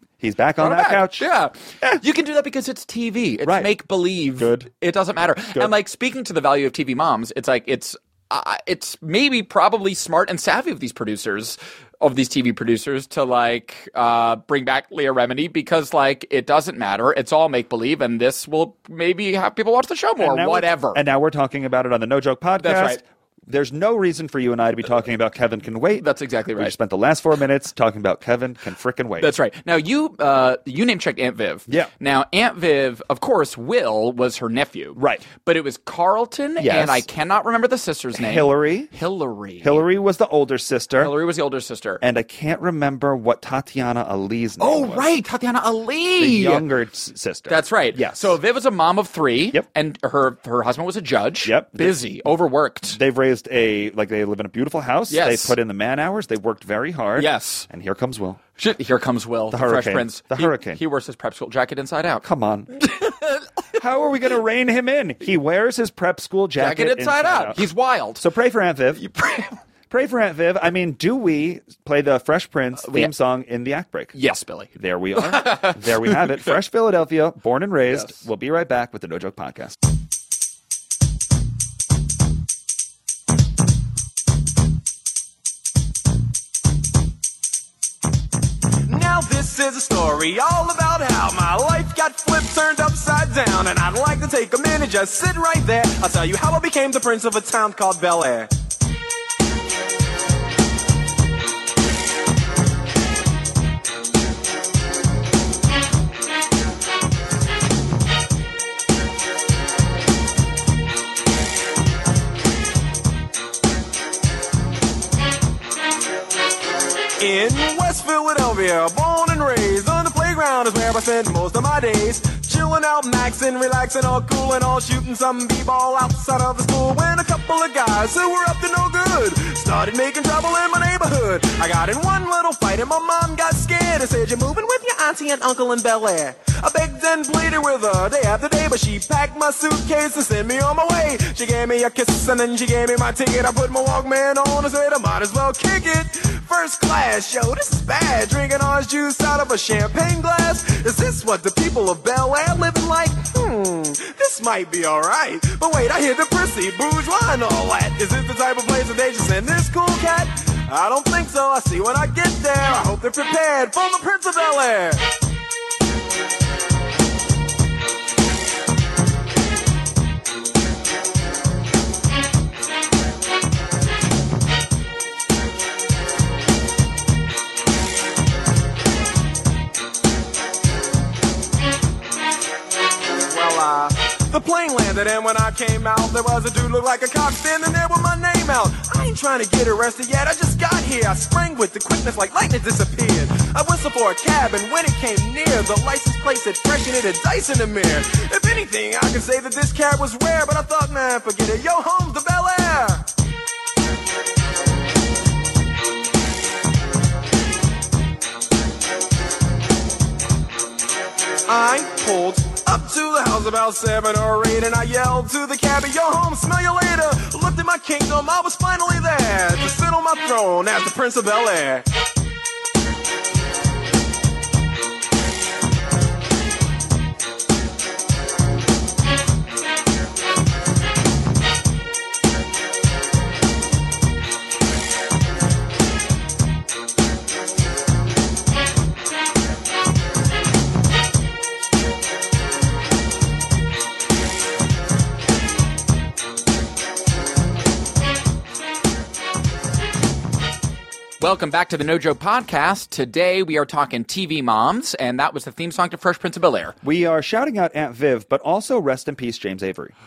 He's back on on that a back. couch. Yeah. You can do that because it's TV. It's Right. make believe. Good. It doesn't matter. And like speaking to the value of TV moms, it's like it's uh, it's maybe probably smart and savvy of these producers of these TV producers to like uh, bring back Leah Remini because like it doesn't matter. It's all make believe and this will maybe have people watch the show more. And now we're- Whatever. And now we're talking about it on the No Joke podcast. right. There's no reason for you and I to be talking about Kevin can wait. That's exactly We right. just spent the last four minutes talking about Kevin can frickin' wait. That's right. Now you uh, you name checked Aunt Viv. Yeah. Now Aunt Viv, of course, Will was her nephew. Right. But it was Carlton, Yes. and I cannot remember the sister's name. Hillary. Hillary. Hillary was the older sister, Hillary was the older sister. and I can't remember what Tatiana Ali's name oh was. right, Tatiana Ali. The younger s- sister. That's right. Yes. So Viv was a mom of three. Yep. And her her husband was a judge. Yep. Busy, overworked. They've raised a like they live in a beautiful house. Yes. They put in the man hours. They worked very hard. Yes. And here comes Will. Shit, here comes Will, the, Fresh hurricane. Prince. The He- hurricane. He wears his prep school jacket inside out. Come on. How are we going to rein him in? He wears his prep school jacket, Jacket inside, out. He's wild. So pray for Aunt Viv. pray for Aunt Viv. I mean, do we play the Fresh Prince theme yeah. song in the act break? yes, Billy. There we are. there we have it. Fresh Philadelphia, born and raised. Yes. We'll be right back with the No Joke Podcast. Now this is a story all about how my life got flipped, turned upside down, and I'd like to take a minute, just sit right there. I'll tell you how I became the prince of a town called Bel Air. In West Philadelphia, born and raised on the playground is where I spent most of my days. Chilling out, maxing, relaxing, all cool and all shooting some b-ball outside of the school. When a couple of guys who were up to no good started making trouble in my neighborhood. I got in one little fight and my mom got scared and said, "You're moving with your auntie and uncle in Bel Air." I begged and pleaded with her day after day, but she packed my suitcase and sent me on my way. She gave me a kiss and then she gave me my ticket. I put my Walkman on and said, "I might as well kick it." First class, yo, this is bad. Drinking orange juice out of a champagne glass. Is this what the people of Bel Air living like? Hmm, this might be alright. But wait, I hear the prissy bourgeois and all that. Is this the type of place that they just send this cool cat? I don't think so. I see when I get there. I hope they're prepared for the Prince of Bel Air. Well, uh, the plane landed, and when I came out, there was a dude looked like a cop standing there with my name out. I ain't trying to get arrested yet, I just got here. I sprang with the quickness like lightning disappeared. I whistled for a cab, and when it came near, the license plate said fresh and it had dice in the mirror. If anything, I could say that this cab was rare, but I thought, man, forget it. Yo, home's the Bel Air. I pulled up to the house about seven or eight, and I yelled to the cabbie, "Yo, home, smell you later." Looked at my kingdom, I was finally there to sit on my throne as the prince of Bel Air. Welcome back to the No Joke Podcast. Today we are talking TV moms, and that was the theme song to Fresh Prince of Bel Air. We are shouting out Aunt Viv, but also rest in peace, James Avery.